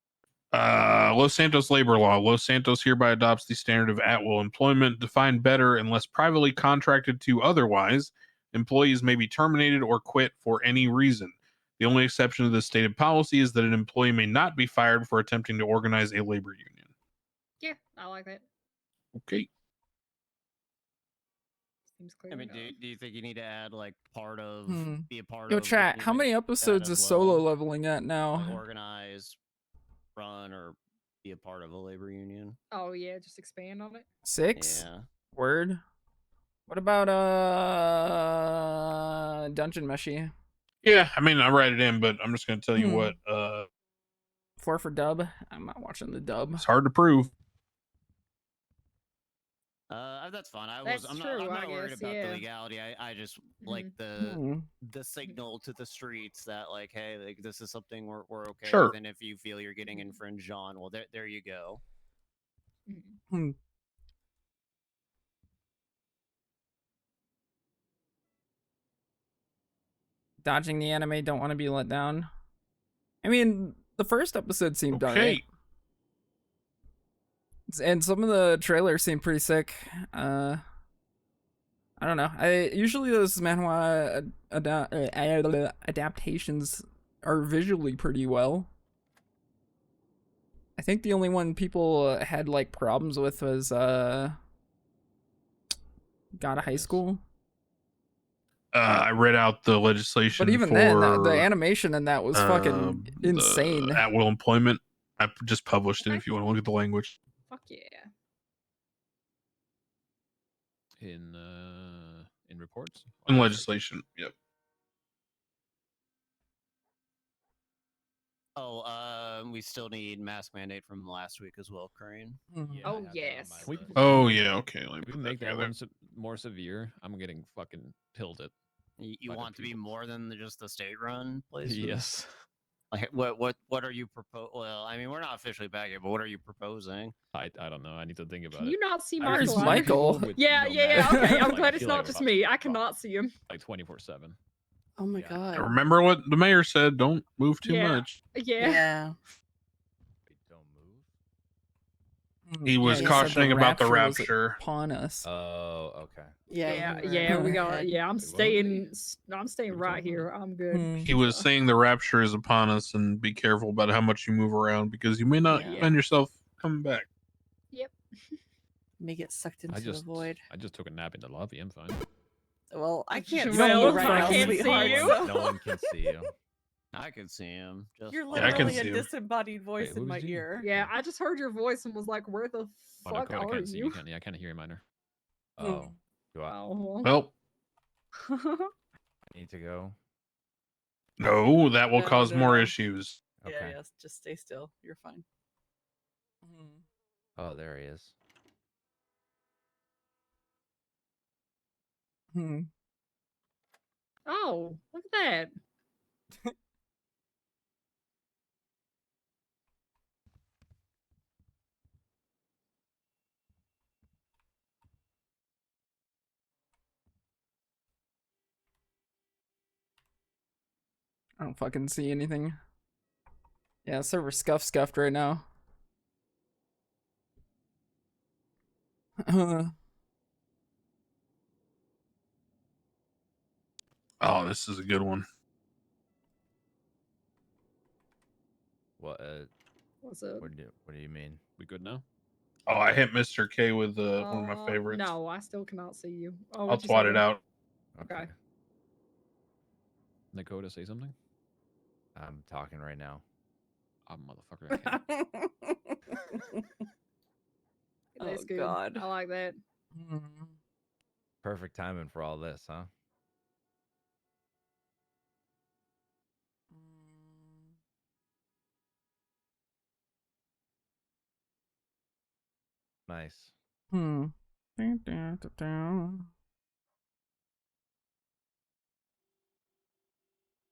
Uh, Los Santos labor law. Los Santos hereby adopts the standard of at will employment, defined better unless privately contracted to otherwise. Employees may be terminated or quit for any reason. The only exception to this stated policy is that an employee may not be fired for attempting to organize a labor union. Yeah, I like that. Okay. Seems clear. I mean, do, do you think you need to add like part of Hmm. be a part Yo, of? chat, how many episodes as is solo well. leveling at like, now? organize, run, or be a part of a labor union? oh yeah, just expand on it. Six? Yeah. Word. What about uh Dungeon Meshi? Yeah, I mean, I write it in, but I'm just going to tell you Hmm. what. Uh, Four for dub. I'm not watching the dub. it's hard to prove. Uh, that's fine. I That's was. I'm true, not. I'm I not worried guess, about yeah. Mm-hmm. the legality. I, I just like the Hmm. the signal to the streets that like, hey, like this is something we're we're okay. Sure. With, and if you feel you're Mm-hmm. getting infringed on, well, there there you go. Mhm. Dodging the anime, don't want to be let down. I mean, the first episode seemed alright. Okay. S- and some of the trailers seem pretty sick. Uh, I don't know. I usually those manhwa ad- ada- uh, ad- adaptations are visually pretty well. I think the only one people uh, had like problems with was uh, God of High Yes. School. Uh, I read out the legislation. But even for, then, the, the animation in that was um, fucking the insane. At will employment. I p- just published it Okay. if you want to look at the language. Fuck yeah. in uh, in reports In legislation. Yep. Oh, uh, we still need mask mandate from last week as well, Crane. Mhm. Oh, I have that on my yes. list. Oh yeah, okay. Let me If we put make that together. one se- more severe, I'm getting fucking tilted. You, you Fucking want to be people. more than the, just the state run places? Yes. Like what what what are you propose? Well, I mean, we're not officially back yet, but what are you proposing? I, I don't know. I need to think about Can it. you not see I Where's Michael? I- see Michael? people with Yeah, no yeah, mask yeah. Okay, on, I'm like, glad it's feel not like just fuck- me. I fuck, cannot see him. Like 24 7. Oh my Yeah. god. Remember what the mayor said, don't move too Yeah. much. Yeah. Yeah. Don't move. Mm, He yeah, was said cautioning about the was rapture. Upon us. Oh, okay. Yeah. Yeah, you were yeah, we going got. ahead. Yeah, I'm Wait, what? staying. s- no, I'm staying What are we right talking here. I'm good. Hmm. He was saying the rapture is upon us and be careful about how much you move around because you may not Yeah. find yourself coming back. May get sucked into I just the void. I just took a nap in the lobby. I'm fine. Well, I Just can't see well, you if right I now, can't see sweetheart. you. so- No one can see you. I could see him. Just You're fine. Yeah, I can literally see a him. disembodied voice Wait, who in my was you? ear. Yeah, I just heard your voice and was like, "Where the Oh, no, fuck Cody, I are can't see you. you?" Can't, yeah, I can't hear you, Miner. Oh, do I Oh. Well, well. need to go? no, that will No, cause no, more no. issues. Okay. Yeah, yes, just stay still. You're fine. mm, Oh, there he is. Hmm. oh, look at that. I don't fucking see anything. Yeah, server scuff scuffed right now. Uh, Oh, this is a good one. What? Uh, What's up? what do What do you mean? We good now? Oh, I hit Mr. K with uh, one of Uh, my favorites. No, I still cannot see you. Oh, I'll what'd you twat say? it out. Okay. Dakota, say something? I'm talking right now. Ah, motherfucker. I can't. Oh, That's good. God. I like that. hmm. Perfect timing for all this, huh? mm. Nice. Hmm. Dun, dun, dun, dun.